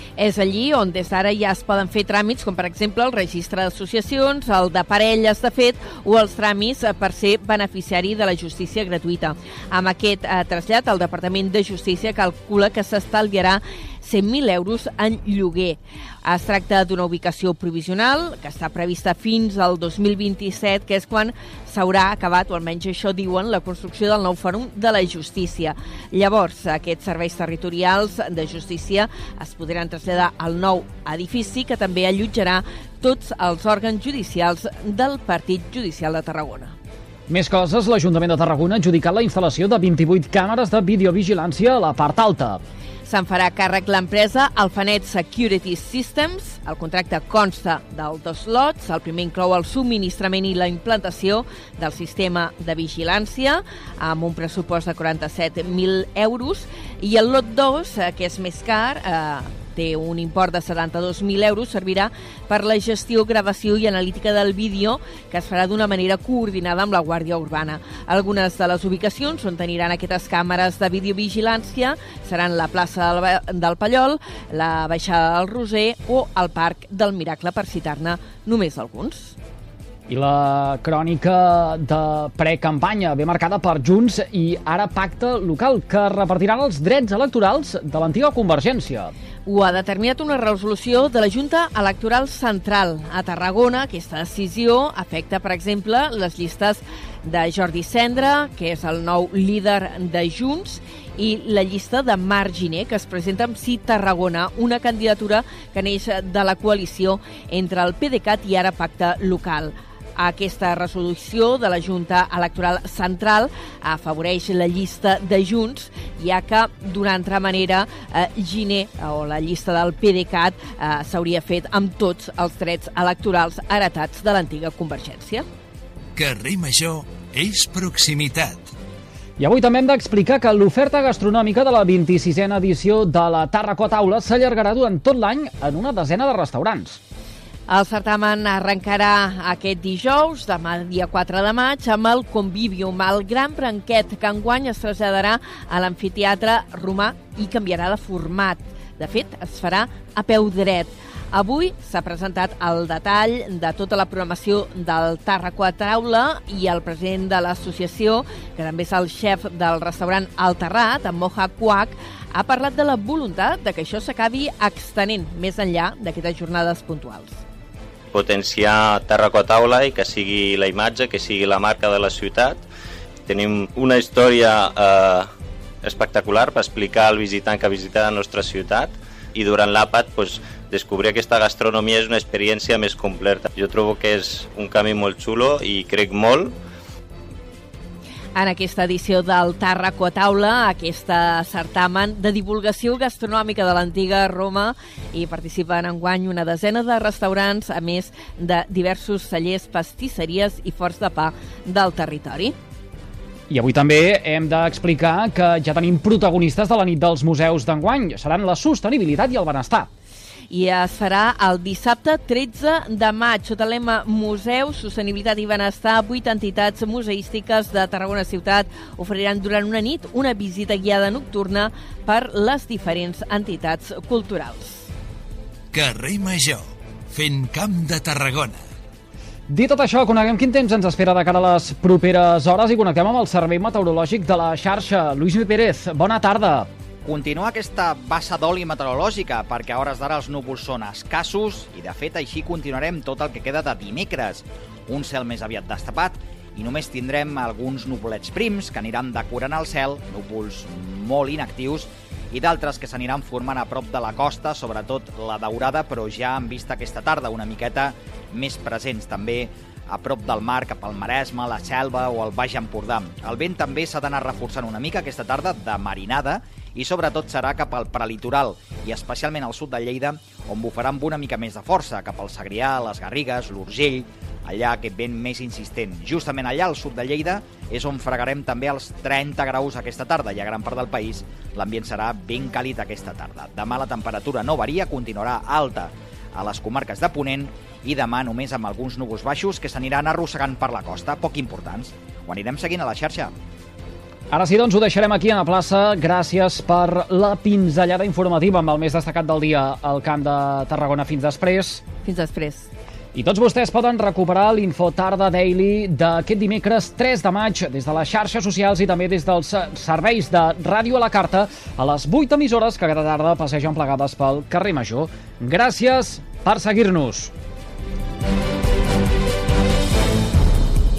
És allí on des d'ara ja es poden fer tràmits, com per exemple el registre d'associacions, el de parelles de fet o els tràmits per ser beneficiari de la justícia gratuïta. Amb aquest eh, trasllat, el Departament de Justícia calcula que s'estalviarà 100.000 euros en lloguer. Es tracta d'una ubicació provisional que està prevista fins al 2027, que és quan s'haurà acabat, o almenys això diuen, la construcció del nou fòrum de la justícia. Llavors, aquests serveis territorials de justícia es podran traslladar al nou edifici que també allotjarà tots els òrgans judicials del Partit Judicial de Tarragona. Més coses, l'Ajuntament de Tarragona ha adjudicat la instal·lació de 28 càmeres de videovigilància a la part alta. Se'n farà càrrec l'empresa Alphanet Security Systems. El contracte consta del dos lots. El primer inclou el subministrament i la implantació del sistema de vigilància amb un pressupost de 47.000 euros i el lot 2, eh, que és més car, eh, té un import de 72.000 euros, servirà per la gestió, gravació i analítica del vídeo que es farà d'una manera coordinada amb la Guàrdia Urbana. Algunes de les ubicacions on teniran aquestes càmeres de videovigilància seran la plaça del, del Pallol, la baixada del Roser o el Parc del Miracle, per citar-ne només alguns. I la crònica de precampanya ve marcada per Junts i ara pacte local que repartiran els drets electorals de l'antiga Convergència. Ho ha determinat una resolució de la Junta Electoral Central. A Tarragona, aquesta decisió afecta, per exemple, les llistes de Jordi Cendra, que és el nou líder de Junts, i la llista de Marc Giner, que es presenta amb Sí Tarragona, una candidatura que neix de la coalició entre el PDeCAT i ara Pacte Local. Aquesta resolució de la Junta Electoral Central afavoreix la llista de Junts, ja que d'una altra manera eh, Giner o la llista del PDeCAT eh, s'hauria fet amb tots els drets electorals heretats de l'antiga Convergència. Carrer Major és proximitat. I avui també hem d'explicar que l'oferta gastronòmica de la 26a edició de la Tàrraco Taula s'allargarà durant tot l'any en una desena de restaurants. El certamen arrencarà aquest dijous, demà dia 4 de maig, amb el Convivium, el gran branquet que enguany es traslladarà a l'amfiteatre romà i canviarà de format. De fet, es farà a peu dret. Avui s'ha presentat el detall de tota la programació del Tàrraco a Taula i el president de l'associació, que també és el xef del restaurant El Terrat, en Moja Quac, ha parlat de la voluntat de que això s'acabi extenent més enllà d'aquestes jornades puntuals. Potenciar Tàrraco a Taula i que sigui la imatge, que sigui la marca de la ciutat. Tenim una història eh, espectacular per explicar al visitant que visita la nostra ciutat i durant l'àpat pues, descobrir aquesta gastronomia és una experiència més completa. Jo trobo que és un camí molt xulo i crec molt en aquesta edició del Tàrraco a Taula, aquesta certamen de divulgació gastronòmica de l'antiga Roma i participen en guany una desena de restaurants, a més de diversos cellers, pastisseries i forts de pa del territori. I avui també hem d'explicar que ja tenim protagonistes de la nit dels museus d'enguany. Seran la sostenibilitat i el benestar i es farà el dissabte 13 de maig sota el lema Museu, Sostenibilitat i Benestar. Vuit entitats museístiques de Tarragona Ciutat oferiran durant una nit una visita guiada nocturna per les diferents entitats culturals. Carrer Major, fent camp de Tarragona. Dit tot això, coneguem quin temps ens espera de cara a les properes hores i connectem amb el Servei Meteorològic de la xarxa. Lluís Mi Pérez, bona tarda. Continua aquesta bassa d'oli meteorològica perquè a hores d'ara els núvols són escassos i de fet així continuarem tot el que queda de dimecres. Un cel més aviat destapat i només tindrem alguns nuvolets prims que aniran decorant el cel, núvols molt inactius i d'altres que s'aniran formant a prop de la costa, sobretot la daurada, però ja han vist aquesta tarda una miqueta més presents també a prop del mar, cap al Maresme, la Selva o el Baix Empordà. El vent també s'ha d'anar reforçant una mica aquesta tarda de marinada i sobretot serà cap al prelitoral i especialment al sud de Lleida on bufarà amb una mica més de força, cap al Segrià, les Garrigues, l'Urgell, allà aquest vent més insistent. Justament allà, al sud de Lleida, és on fregarem també els 30 graus aquesta tarda i a gran part del país l'ambient serà ben càlid aquesta tarda. Demà la temperatura no varia, continuarà alta a les comarques de Ponent i demà només amb alguns núvols baixos que s'aniran arrossegant per la costa, poc importants. Ho anirem seguint a la xarxa. Ara sí, doncs ho deixarem aquí a la plaça. Gràcies per la pinzellada informativa amb el més destacat del dia al Camp de Tarragona. Fins després. Fins després. I tots vostès poden recuperar l'Infotarda Daily d'aquest dimecres 3 de maig des de les xarxes socials i també des dels serveis de ràdio a la carta a les 8 emissores que cada tarda passegen plegades pel carrer Major. Gràcies per seguir-nos.